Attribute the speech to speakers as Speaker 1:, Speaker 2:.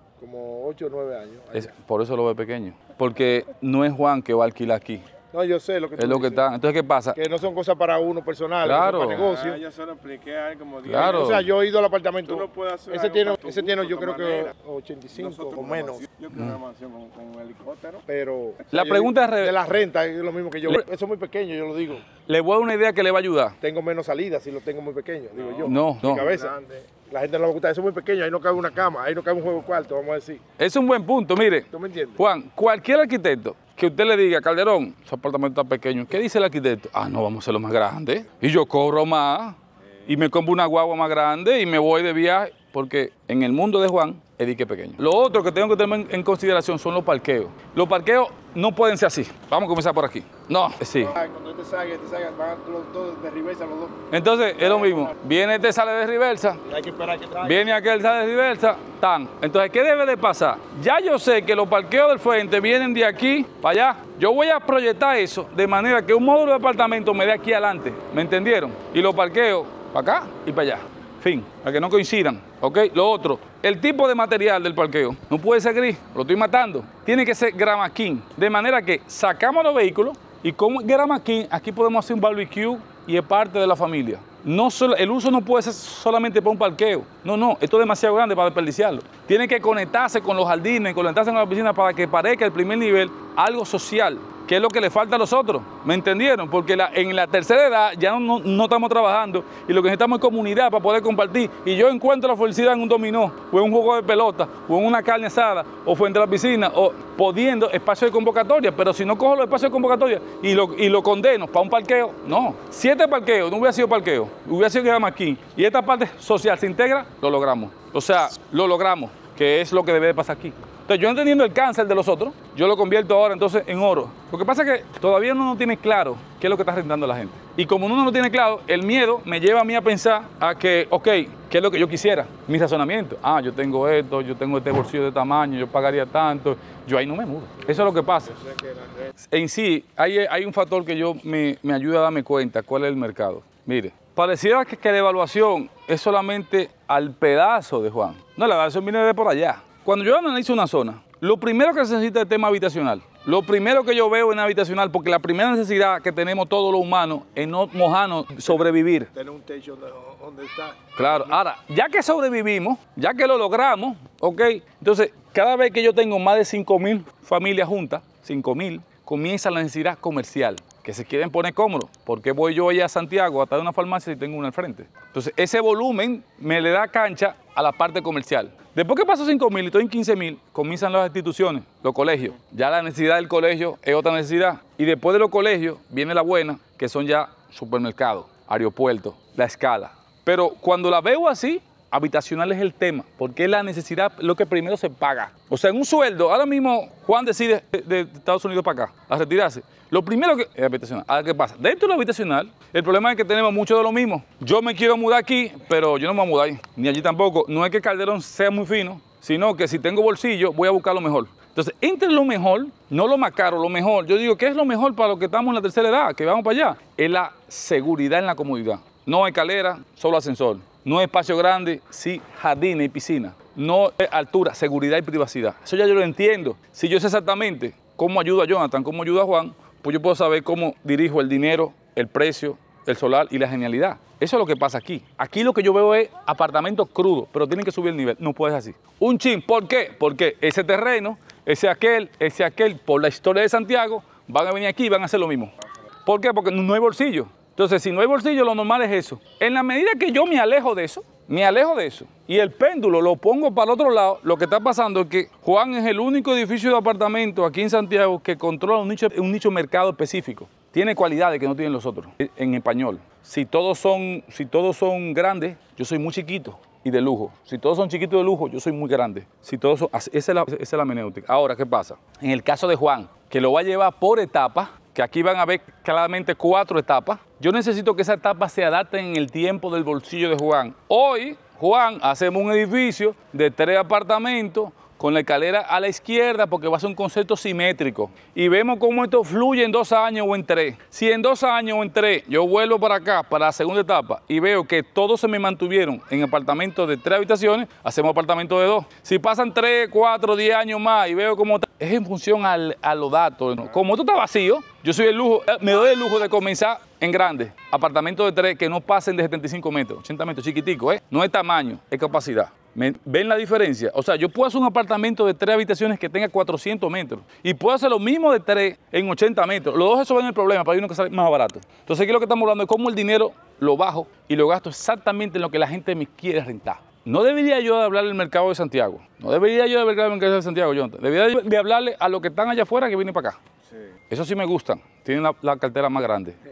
Speaker 1: como 8 o 9 años.
Speaker 2: Es- por eso lo ve pequeño. Porque no es Juan que va a alquilar aquí.
Speaker 1: No, yo sé lo que tú
Speaker 2: Es lo que
Speaker 1: dices.
Speaker 2: está. Entonces, ¿qué pasa?
Speaker 1: Que no son cosas para uno personal,
Speaker 2: Claro.
Speaker 1: son para negocio.
Speaker 3: Ah, yo se lo expliqué a él como 10
Speaker 2: Claro.
Speaker 1: O sea, yo he ido al apartamento.
Speaker 3: Tú no puedes hacer
Speaker 1: ese tiene, ese tiene yo creo que
Speaker 3: manera.
Speaker 1: 85
Speaker 3: Nosotros
Speaker 1: o menos.
Speaker 3: mansión- Yo quiero una mansión con, con un helicóptero.
Speaker 1: Pero o sea,
Speaker 2: La
Speaker 1: yo
Speaker 2: pregunta
Speaker 1: digo,
Speaker 2: es re-
Speaker 1: de la renta es lo mismo que yo.
Speaker 2: Le-
Speaker 1: Eso es muy pequeño, yo lo digo.
Speaker 2: Le voy a dar una idea que le va a ayudar.
Speaker 1: Tengo menos salidas si lo tengo muy pequeño, digo yo.
Speaker 2: No,
Speaker 1: Mi
Speaker 2: no.
Speaker 1: cabeza.
Speaker 3: Grande.
Speaker 1: La gente no le va a gustar, eso es muy pequeño, ahí no cabe una cama, ahí no cabe un juego de cuarto, vamos a decir.
Speaker 2: Es un buen punto. Mire,
Speaker 1: ¿Tú me entiendes?
Speaker 2: Juan, cualquier arquitecto que usted le diga, Calderón, su apartamento está pequeño, ¿qué dice el arquitecto? Ah, no, vamos a hacerlo más grande. Y yo cobro más. y me compro una guagua más grande y me voy de viaje, porque en el mundo de Juan dique pequeño. Lo otro que tengo que tener en- consideración son los parqueos. Los parqueos no pueden ser así. Vamos a comenzar por aquí. No, sí.
Speaker 1: Cuando este salga, este salga, van todos de reversa los dos.
Speaker 2: Entonces es lo mismo. Viene este sale de reversa,
Speaker 1: Y hay que esperar que traiga.
Speaker 2: viene aquel sale de reversa, tan. Entonces, ¿qué debe de pasar? Ya yo sé que los parqueos del frente vienen de aquí para allá. Yo voy a proyectar eso de manera que un módulo de apartamento me dé aquí adelante. ¿Me entendieron? Y los parqueos para acá y para allá. Fin, para que no coincidan. ¿Ok? Lo otro, el tipo de material del parqueo no puede ser gris, lo estoy matando. Tiene que ser gramaquín. De manera que sacamos los vehículos y es gramaquín, aquí podemos hacer un barbecue y es parte de la familia. No solo, el uso no puede ser solamente para un parqueo. No, no, esto es demasiado grande para desperdiciarlo. Tiene que conectarse con los jardines, conectarse con la piscina para que parezca el primer nivel algo social, que es lo que le falta a los otros. ¿Me entendieron? Porque en la tercera edad ya no, estamos trabajando y lo que necesitamos es comunidad para poder compartir. Y yo encuentro la felicidad en un dominó, o en un juego de pelota, o en una carne asada, o frente a la piscina, o pudiendo espacio de convocatoria. Pero si no cojo los espacios de convocatoria y lo, condeno para un parqueo, no. Si este parqueo no hubiera sido parqueo, hubiera sido que aquí y esta parte social se integra, lo logramos. O sea, lo logramos, que es lo que debe de pasar aquí. Entonces, yo entendiendo el cáncer de los otros, yo lo convierto ahora entonces en oro. Lo que pasa es que todavía uno no tiene claro qué es lo que está rentando la gente. Y como uno no lo tiene claro, el miedo me lleva a mí a pensar a que, ok, ¿qué es lo que yo quisiera? Mi razonamiento. Ah, yo tengo esto, yo tengo este bolsillo de tamaño, yo pagaría tanto. Yo ahí no me mudo. Eso es lo que pasa. En sí, hay, hay un factor que yo me, me ayuda a darme cuenta cuál es el mercado. Mire, pareciera que, que la evaluación es solamente al pedazo de Juan. No, la evaluación viene de por allá. Cuando yo analizo una zona, lo primero que se necesita es el tema habitacional. Lo primero que yo veo en habitacional, porque la primera necesidad que tenemos todos los humanos es no mojarnos, sobrevivir.
Speaker 1: Tener un techo donde, está.
Speaker 2: Claro, ahora, ya que sobrevivimos, ya que lo logramos, ¿ok? Entonces, cada vez que yo tengo más de 5 mil familias juntas, 5 mil, comienza la necesidad comercial, que se quieren poner cómodos. ¿Por qué voy yo allá a Santiago hasta de una farmacia si tengo una al frente? Entonces, ese volumen me le da cancha a la parte comercial. Después que paso 5 mil y estoy en 15 mil, comienzan las instituciones, los colegios. Ya la necesidad del colegio es otra necesidad. Y después de los colegios viene la buena, que son ya supermercados, aeropuertos, la escala. Pero cuando la veo así, habitacional es el tema, porque es la necesidad lo que primero se paga. O sea, en un sueldo, ahora mismo Juan decide de, Estados Unidos para acá, a retirarse. Lo primero que es habitacional. Ahora, ¿qué pasa? Dentro de la habitacional, el problema es que tenemos mucho de lo mismo. Yo me quiero mudar aquí, pero yo no me voy a mudar ahí, ni allí tampoco. No es que Calderón sea muy fino, sino que si tengo bolsillo, voy a buscar lo mejor. Entonces, entre lo mejor, no lo más caro, lo mejor. Yo digo, ¿qué es lo mejor para los que estamos en la tercera edad, que vamos para allá? Es la seguridad en la comodidad. No escalera, solo ascensor. No espacio grande, sí jardines y piscina. No altura, seguridad y privacidad. Eso ya yo lo entiendo. Si yo sé exactamente cómo ayudo a Jonathan, cómo ayudo a Juan, pues yo puedo saber cómo dirijo el dinero, el precio, el solar y la genialidad. Eso es lo que pasa aquí. Aquí lo que yo veo es apartamentos crudos, pero tienen que subir el nivel. No puede ser así. Un chin, ¿por qué? Porque ese terreno, ese aquel, ese aquel, por la historia de Santiago, van a venir aquí y van a hacer lo mismo. ¿Por qué? Porque no hay bolsillo. Entonces, si no hay bolsillo, lo normal es eso. En la medida que yo me alejo de eso, me alejo de eso, y el péndulo lo pongo para el otro lado, lo que está pasando es que Juan es el único edificio de apartamentos aquí en Santiago que controla un nicho, un nicho mercado específico. Tiene cualidades que no tienen los otros, en español. Si todos son, si todos son grandes, yo soy muy chiquito y de lujo. Si todos son chiquitos de lujo, yo soy muy grande. Si todos son, esa es la, esa es la. Ahora, ¿qué pasa? En el caso de Juan, que lo va a llevar por etapas, que aquí van a ver claramente cuatro etapas, yo necesito que esas etapas se adapten en el tiempo del bolsillo de Juan. Hoy, Juan, hacemos un edificio de tres apartamentos con la escalera a la izquierda porque va a ser un concepto simétrico. Y vemos cómo esto fluye en dos años o en tres. Si en dos años o en tres yo vuelvo para acá, para la segunda etapa, y veo que todos se me mantuvieron en apartamentos de tres habitaciones, hacemos apartamentos de dos. Si pasan tres, cuatro, diez años más y veo cómo... Es en función al- a los datos. Como esto está vacío, yo soy el lujo, eh, me doy el lujo de comenzar en grande. Apartamentos de tres que no pasen de 75 metros, 80 metros, chiquitico, ¿eh? No es tamaño, es capacidad. ¿Me- ¿Ven la diferencia? O sea, yo puedo hacer un apartamento de tres habitaciones que tenga 400 metros y puedo hacer lo mismo de tres en 80 metros. Los dos resuelven el problema, hay uno que sale más barato. Entonces, aquí lo que estamos hablando es cómo el dinero lo bajo y lo gasto exactamente en lo que la gente me quiere rentar. No debería yo de hablarle al mercado de Santiago. No debería yo de hablarle al mercado de Santiago, Jonathan. Debería yo de hablarle a los que están allá afuera que vienen para acá. Eso sí me gustan. Tienen la, la cartera más grande.